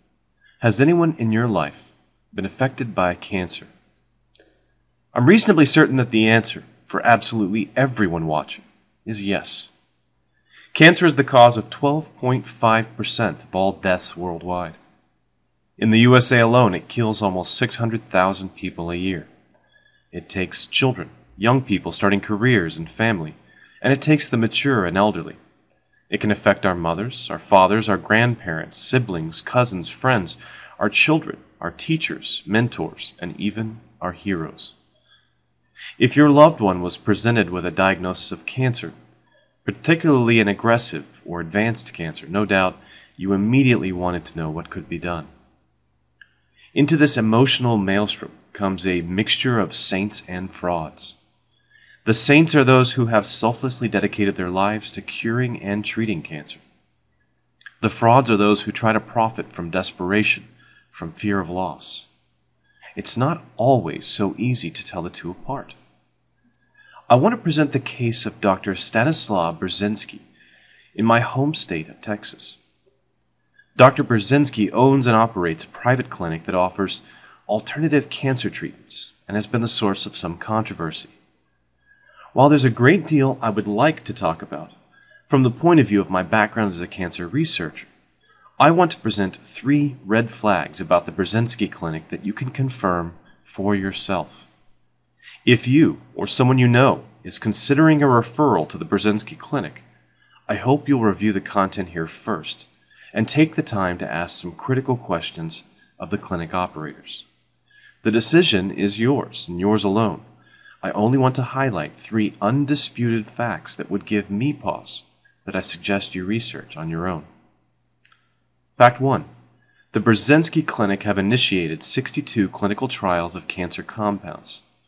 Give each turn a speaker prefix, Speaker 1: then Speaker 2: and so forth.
Speaker 1: Has anyone in your life been affected by cancer? I'm reasonably certain that the answer, for absolutely everyone watching, is yes. Cancer is the cause of 12.5% of all deaths worldwide. In the USA alone, it kills almost 600,000 people a year. It takes children, young people starting careers and family, and it takes the mature and elderly. It can affect our mothers, our fathers, our grandparents, siblings, cousins, friends, our children, our teachers, mentors, and even our heroes. If your loved one was presented with a diagnosis of cancer, particularly an aggressive or advanced cancer, no doubt you immediately wanted to know what could be done. Into this emotional maelstrom comes a mixture of saints and frauds. The saints are those who have selflessly dedicated their lives to curing and treating cancer. The frauds are those who try to profit from desperation, from fear of loss. It's not always so easy to tell the two apart. I want to present the case of Dr. Stanislaw Burzynski in my home state of Texas. Dr. Burzynski owns and operates a private clinic that offers alternative cancer treatments and has been the source of some controversy. While there's a great deal I would like to talk about, from the point of view of my background as a cancer researcher, I want to present three red flags about the Burzynski Clinic that you can confirm for yourself. If you or someone you know is considering a referral to the Burzynski Clinic, I hope you'll review the content here first and take the time to ask some critical questions of the clinic operators. The decision is yours and yours alone. I only want to highlight three undisputed facts that would give me pause that I suggest you research on your own. Fact 1. The Burzynski Clinic have initiated 62 clinical trials of cancer compounds